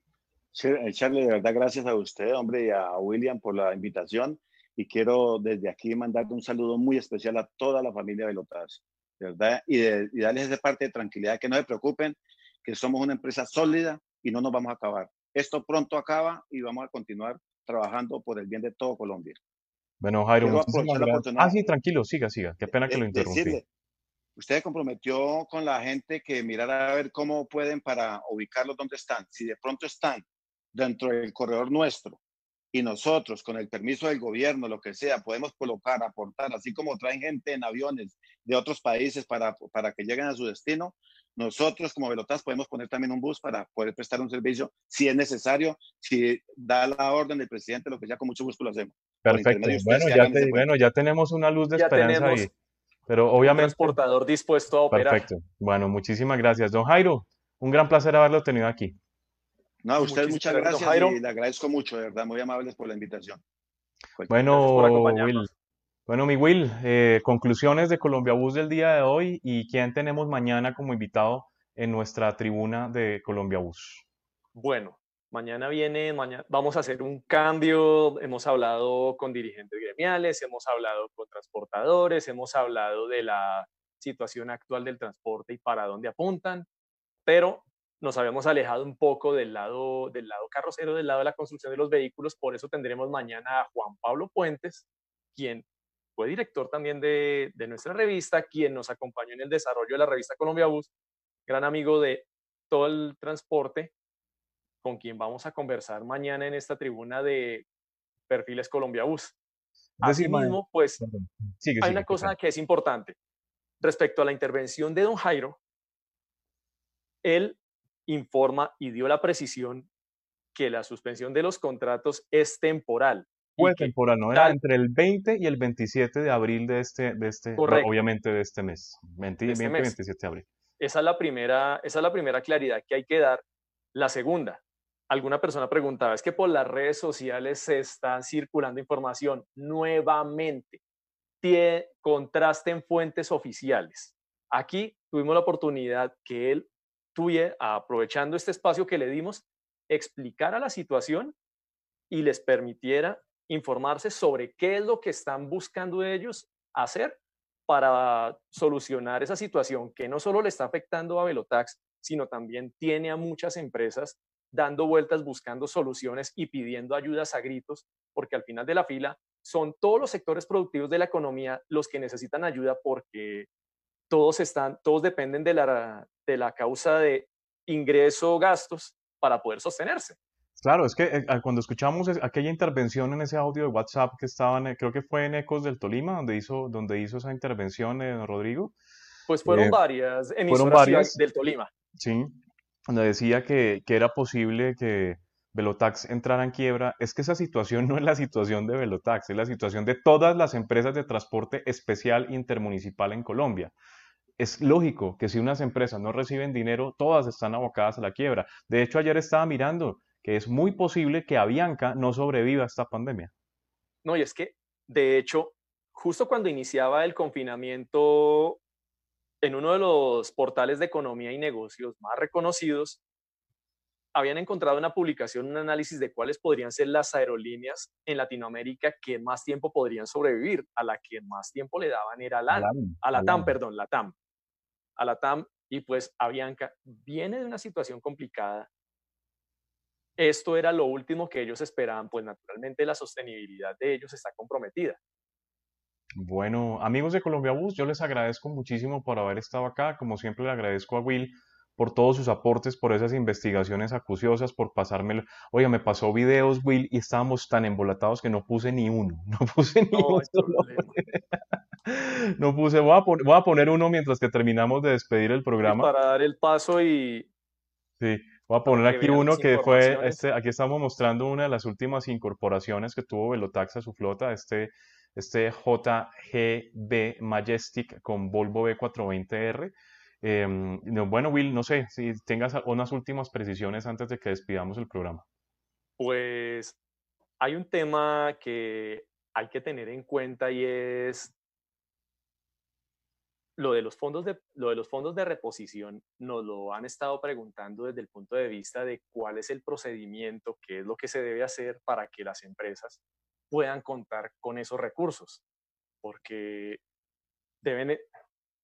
Eh, Charlie, de verdad, gracias a usted, hombre, y a William por la invitación. Y quiero desde aquí mandarte un saludo muy especial a toda la familia Velotas, ¿verdad? Y, y darles esa parte de tranquilidad, que no se preocupen, que somos una empresa sólida y no nos vamos a acabar. Esto pronto acaba y vamos a continuar trabajando por el bien de todo Colombia. Bueno, Jairo, Ah, sí, tranquilo, siga, siga. Qué pena que lo interrumpí. Usted comprometió con la gente que mirara a ver cómo pueden para ubicarlos donde están. Si de pronto están dentro del corredor nuestro y nosotros, con el permiso del gobierno, lo que sea, podemos colocar, aportar, así como traen gente en aviones de otros países para, para que lleguen a su destino, nosotros como Velotas podemos poner también un bus para poder prestar un servicio si es necesario, si da la orden del presidente, lo que ya con mucho gusto lo hacemos. Perfecto. Bueno ya, bueno, ya tenemos una luz de esperanza ahí. Pero obviamente... Un transportador dispuesto a operar. Perfecto. Bueno, muchísimas gracias. Don Jairo, un gran placer haberlo tenido aquí. No, a usted muchas gracias y le agradezco mucho, de verdad, muy amables por la invitación. Bueno, Will, bueno, mi Will, eh, conclusiones de Colombia Bus del día de hoy y quién tenemos mañana como invitado en nuestra tribuna de Colombia Bus. Bueno, mañana viene, mañana vamos a hacer un cambio. Hemos hablado con dirigentes gremiales, hemos hablado con transportadores, hemos hablado de la situación actual del transporte y para dónde apuntan, pero nos habíamos alejado un poco del lado, del lado carrocero, del lado de la construcción de los vehículos, por eso tendremos mañana a Juan Pablo Puentes, quien fue director también de, nuestra revista, quien nos acompañó en el desarrollo de la revista Colombia Bus, gran amigo de todo el transporte, con quien vamos a conversar mañana en esta tribuna de Perfiles Colombia Bus. Asimismo, pues hay una cosa que es importante. Respecto a la intervención de don Jairo, él informa y dio la precisión que la suspensión de los contratos es temporal fue temporal, ¿no? Era entre el 20 y el 27 de abril de este, de este obviamente de este mes. 20, 27 este de abril. Esa es, la primera, esa es la primera claridad que hay que dar. La segunda, alguna persona preguntaba, es que por las redes sociales se está circulando información nuevamente. Tiene, contrasten fuentes oficiales. Aquí tuvimos la oportunidad que él tuviera, aprovechando este espacio que le dimos, explicara la situación y les permitiera informarse sobre qué es lo que están buscando ellos hacer para solucionar esa situación que no solo le está afectando a Velotax, sino también tiene a muchas empresas dando vueltas buscando soluciones y pidiendo ayudas a gritos, porque al final de la fila son todos los sectores productivos de la economía los que necesitan ayuda porque todos están, todos dependen de la, de la causa de ingreso gastos para poder sostenerse. Claro, es que eh, cuando escuchamos aquella intervención en ese audio de WhatsApp que estaban, eh, creo que fue en Ecos del Tolima, donde hizo, donde hizo esa intervención eh, Rodrigo. Pues fueron varias emisoras fueron varias, del Tolima. Sí, donde decía que, que, era posible que Velotax entrara en quiebra, es que esa situación no es la situación de Velotax, es la situación de todas las empresas de transporte especial intermunicipal en Colombia. Es lógico que si unas empresas no reciben dinero, todas están abocadas a la quiebra. De hecho, ayer estaba mirando que es muy posible que Avianca no sobreviva a esta pandemia. No, y es que, de hecho, justo cuando iniciaba el confinamiento, en uno de los portales de economía y negocios más reconocidos, habían encontrado una publicación, un análisis de cuáles podrían ser las aerolíneas en Latinoamérica que más tiempo podrían sobrevivir. A la que más tiempo le daban era a la, a la TAM, perdón, la TAM. A la TAM y pues Avianca viene de una situación complicada. Esto era lo último que ellos esperaban, pues naturalmente la sostenibilidad de ellos está comprometida. Bueno, amigos de Colombia Bus, yo les agradezco muchísimo por haber estado acá. Como siempre, le agradezco a Will por todos sus aportes, por esas investigaciones acuciosas, por pasarme. Oiga, me pasó videos, Will, y estábamos tan embolatados que no puse ni uno. No puse ni uno. no puse, voy a, voy a, poner uno mientras que terminamos de despedir el programa. para dar el paso y. Sí, voy a poner aquí uno que fue. Este, aquí estamos mostrando una de las últimas incorporaciones que tuvo Velotax a su flota. Este este JGB Majestic con Volvo B420R. Em, bueno, Will, no sé si tengas unas últimas precisiones antes de que despidamos el programa. Pues hay un tema que hay que tener en cuenta y es lo de los fondos de lo de los fondos de reposición nos lo han estado preguntando desde el punto de vista de cuál es el procedimiento, qué es lo que se debe hacer para que las empresas puedan contar con esos recursos, porque deben...